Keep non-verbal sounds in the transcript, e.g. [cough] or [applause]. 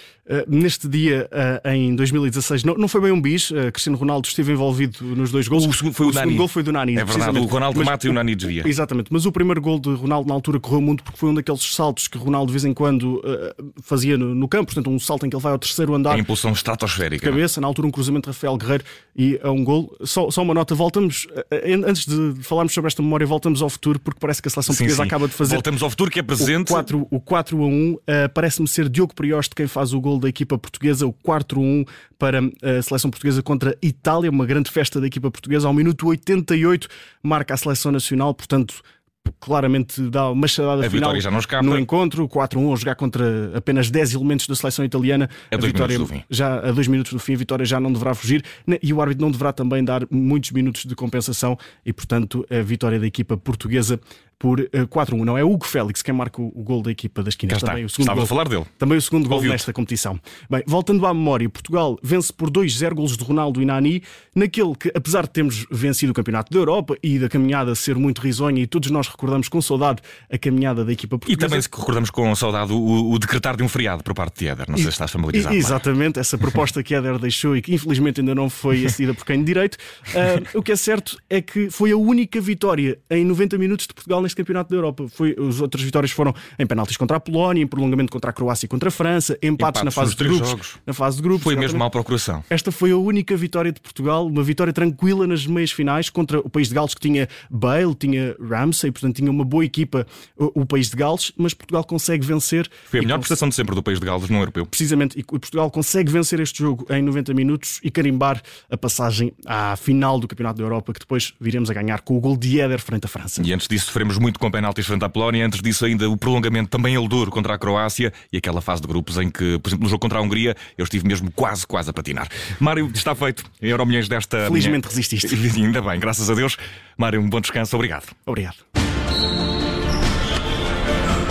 Uh, neste dia, uh, em 2016, não, não foi bem um bis. Uh, Cristiano Ronaldo esteve envolvido nos dois gols. O segundo foi o, o segundo gol foi do Nani. É verdade, o Ronaldo mas, mata e o Nani desvia. [laughs] Exatamente, mas o primeiro gol de Ronaldo na altura correu muito porque foi um daqueles saltos que Ronaldo de vez em quando fazia no, no, campo, portanto, um salto em que ele vai ao terceiro andar. A impulsão estratosférica. Cabeça, na altura, um cruzamento de Rafael Guerreiro e a um gol. Só, só uma nota, voltamos, antes de falarmos sobre esta memória, voltamos ao futuro porque parece que a seleção sim, portuguesa sim. acaba de fazer. Voltamos ao futuro que é presente. O 4, o 4 a 1 parece-me ser Diogo Prioste quem faz o gol da equipa portuguesa o 4-1 para a seleção portuguesa contra a Itália, uma grande festa da equipa portuguesa. Ao minuto 88 marca a seleção nacional, portanto claramente dá uma machadada a final já não escapa. no encontro, 4-1 a jogar contra apenas 10 elementos da seleção italiana. A, a vitória já a dois minutos do fim, a vitória já não deverá fugir né, e o árbitro não deverá também dar muitos minutos de compensação e, portanto, a vitória da equipa portuguesa por uh, eh, 4-1. Não é Hugo Félix quem marca o, gol da equipa das esquina. Também o segundo Estava gol, a falar dele. Também o segundo gol nesta competição. Bem, voltando à memória, Portugal vence por 2-0 golos de Ronaldo e Nani, naquele que, apesar de termos vencido o Campeonato da Europa e da caminhada ser muito risonha, e todos nós recordamos com saudade a caminhada da equipa portuguesa. E também recordamos com saudade o, o decretar de um feriado por parte de Éder. Não sei se estás familiarizado. E, exatamente, essa proposta que Éder deixou e que infelizmente ainda não foi acedida por quem de direito. Uh, o que é certo é que foi a única vitória em 90 minutos de Portugal neste Campeonato da Europa foi, as outras vitórias foram em penaltis contra a Polónia, em prolongamento contra a Croácia e contra a França, empates, empates na fase de grupos. Jogos. Na fase de grupos. Foi mesmo mal procuração. Esta foi a única vitória de Portugal, uma vitória tranquila nas meias finais contra o país de Gales que tinha Bale, tinha Ramsey, portanto tinha uma boa equipa o, o país de Gales, mas Portugal consegue vencer. Foi a melhor prestação de sempre do país de Gales no europeu. Precisamente, e Portugal consegue vencer este jogo em 90 minutos e carimbar a passagem à final do Campeonato da Europa, que depois viremos a ganhar com o gol de Éder frente à França. E antes disso sofremos muito com penaltis frente à Polónia antes disso ainda o prolongamento também ele duro contra a Croácia e aquela fase de grupos em que, por exemplo, no jogo contra a Hungria, eu estive mesmo quase, quase a patinar. Mário, está feito. Em Euromilhões desta. Felizmente minha... resististe. [laughs] ainda bem, graças a Deus. Mário, um bom descanso. Obrigado. Obrigado.